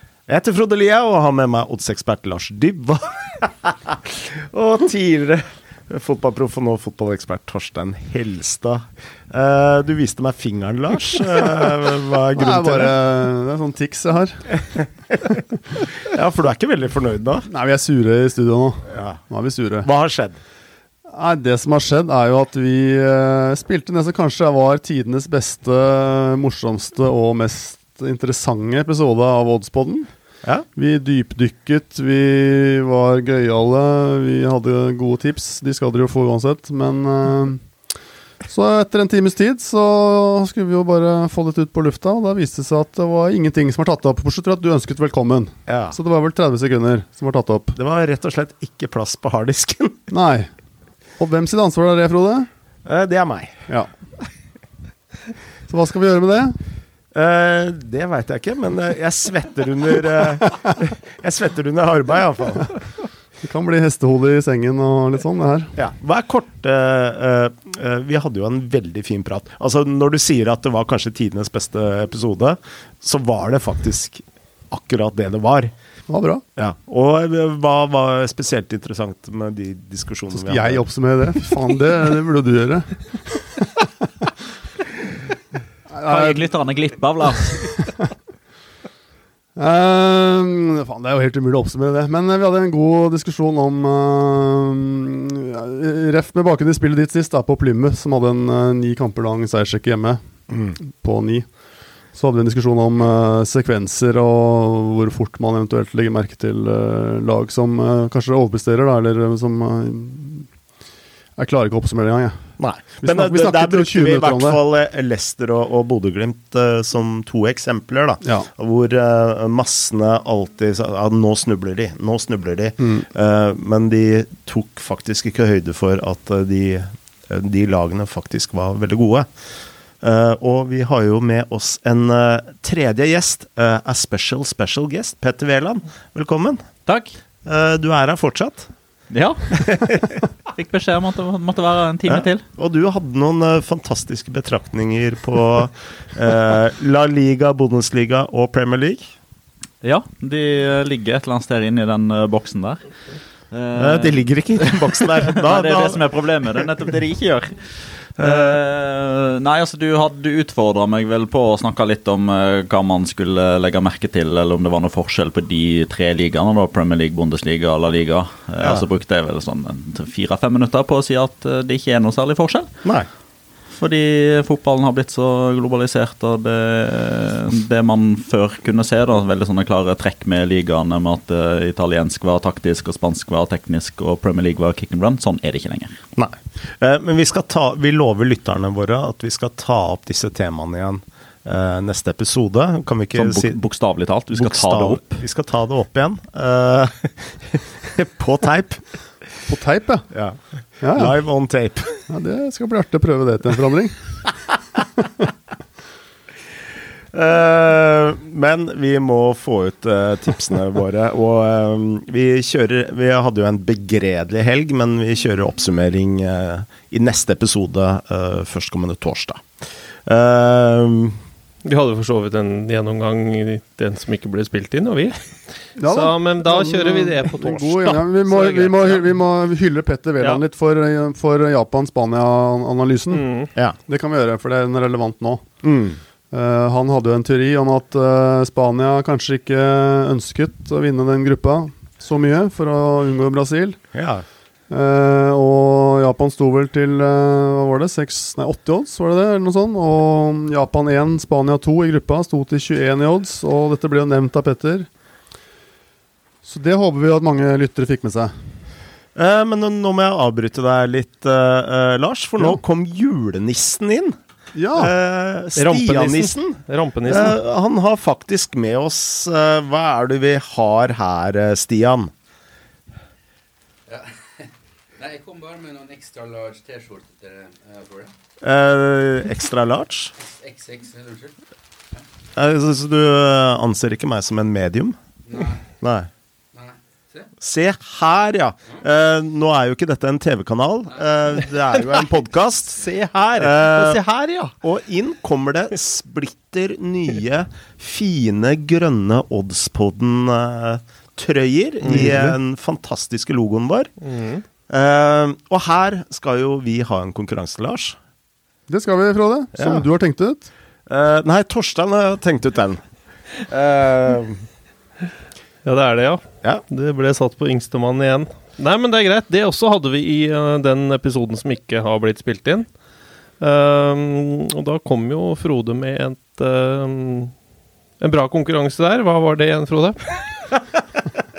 Jeg heter Frode Lia og har med meg oddsekspert Lars Dybva. og tidligere fotballproff og nå fotballekspert Torstein Helstad. Uh, du viste meg fingeren, Lars. Uh, hva er er grunnen til det? det er sånn tics jeg har. Ja, For du er ikke veldig fornøyd nå? Nei, vi er sure i studio nå. Ja. Nå er vi sure. Hva har skjedd? Nei, Det som har skjedd, er jo at vi uh, spilte det som kanskje var tidenes beste, morsomste og mest interessante episode av Oddspodden. Ja. Vi dypdykket, vi var gøyale, vi hadde gode tips. De skal dere jo få uansett, men uh, Så etter en times tid så skulle vi jo bare få dette ut på lufta, og da viste det seg at det var ingenting som var tatt opp, bortsett fra at du ønsket velkommen. ja. Så det var vel 30 sekunder som var tatt opp. Det var rett og slett ikke plass på harddisken. Nei. Og hvem sitt ansvar er det, Frode? Eh, det er meg. Ja. Så hva skal vi gjøre med det? Uh, det veit jeg ikke, men eh, jeg svetter under uh, Jeg svetter under arbeid, iallfall. Det kan bli hestehode i sengen og litt sånn, det her. Ja. Hva er korte uh, Vi hadde jo en veldig fin prat. Altså, når du sier at det var kanskje tidenes beste episode, så var det faktisk akkurat det det var. Det var bra. Ja. Og eh, hva var spesielt interessant med de diskusjonene vi Så skal jeg oppsummere det? Faen, det, det burde du gjøre. Hva gikk lytterne glipp av, Lars? Um, faen, det er jo helt umulig å oppsummere det. Men eh, vi hadde en god diskusjon om uh, Ref med bakgrunn i spillet ditt sist, da, på Plymouth, som hadde en uh, ni kamper lang seiersrekke hjemme. Mm. På ni. Så hadde vi en diskusjon om uh, sekvenser og hvor fort man eventuelt legger merke til uh, lag som uh, kanskje overpresterer, da, eller som Jeg klarer ikke å oppsummere det engang, jeg. Nei. Vi Men vi snakket der brukte vi i hvert fall Leicester og, og Bodø-Glimt som to eksempler, da. Ja. Hvor massene alltid sa ja, nå snubler de, nå snubler de. Mm. Men de tok faktisk ikke høyde for at de, de lagene faktisk var veldig gode. Eh, og vi har jo med oss en eh, tredje gjest. eh, a special, special guest. Petter Wæland, velkommen. Takk. Du er her fortsatt. Ja. Fikk beskjed om at det måtte være en time Ja. til. Og du hadde noen uh, fantastiske betraktninger på uh, La Liga, Bundesliga og Premier League. Ja, de ligger et eller annet sted inni den uh, boksen der. Eh, det ligger ikke i den boksen der. Da, Nei, det er det som er problemet. Det er nettopp det de ikke gjør. Uh, nei, altså du hadde utfordra meg vel på å snakke litt om uh, hva man skulle legge merke til, eller om det var noe forskjell på de tre ligaene, da, Premier League, Bundesliga og La Liga. Ja. Så brukte jeg vel sånn fire-fem minutter på å si at det ikke er noe særlig forskjell. nei. Fordi fotballen har blitt så globalisert, og det, det man før kunne se, da, veldig sånne klare trekk med ligaene, med at uh, italiensk var taktisk, og spansk var teknisk, og Premier League var kick and run, sånn er det ikke lenger. nei. Eh, men vi, skal ta, vi lover lytterne våre at vi skal ta opp disse temaene igjen eh, neste episode. Kan vi ikke Sånn si bokstavelig talt. Vi skal ta det opp. Vi skal ta det opp igjen. eh, på teip. På teip. Ja, ja. Live on tape. Ja. Det skal bli artig å prøve det til en forandring. Uh, men vi må få ut uh, tipsene våre. Og uh, vi kjører Vi hadde jo en begredelig helg, men vi kjører oppsummering i neste episode uh, førstkommende torsdag. Eh, Vi hadde for så vidt en gjennomgang i den som ikke ble spilt inn, og vi. Ja, så, men da kjører vi det på En god torsdag. vi, må, vi, må, vi må hylle Petter Wæland Ja. litt for, for Japan-Spania-analysen. Mm. ja. Det kan vi gjøre, for det er relevant nå. Mm. Uh, han hadde jo en teori om at uh, Spania kanskje ikke ønsket å vinne den gruppa så mye for å unngå Brasil. ja. Uh, og Japan sto vel til eh, hva var det, 6, nei, 80 odds, var det det? eller noe sånt. Og Japan 1, Spania 2 i gruppa sto til 21 i odds, og dette ble jo nevnt av Petter. Så det håper vi at mange lyttere fikk med seg. Eh, men nå, må jeg avbryte deg litt, eh, eh, Lars, for nå Ja. kom julenissen inn. Ja! Eh, Rampenissen. Stianissen. Rampenissen. Eh, han har faktisk med oss eh, Hva er det vi har her, Stian? Nei, jeg kom bare med noen extra large T-skjorter til uh, for det. Eh, extra large? XX, unnskyld. Eh, så, så du eh, anser ikke meg som en medium? Nei, Nei. Se her, ja. Uh, nå er jo ikke dette en TV-kanal. Uh, det er jo en podkast. Se her! Uh, Se her, ja! Og inn kommer det splitter nye, fine, grønne Oddspodden-trøyer i den fantastiske logoen vår. Eh, og her skal jo vi ha en konkurranse, Lars. Det skal vi, Frode. Som Ja. du har tenkt ut. Uh, nei, Torstein har tenkt ut den. Uh, Ja, det er det, ja. ja. Det ble satt på yngstemann igjen. Nei, men det er greit. Det også hadde vi i den episoden som ikke har blitt spilt inn. Ehm, og da kom jo Frode med et en bra konkurranse der. Hva var det igjen, Frode?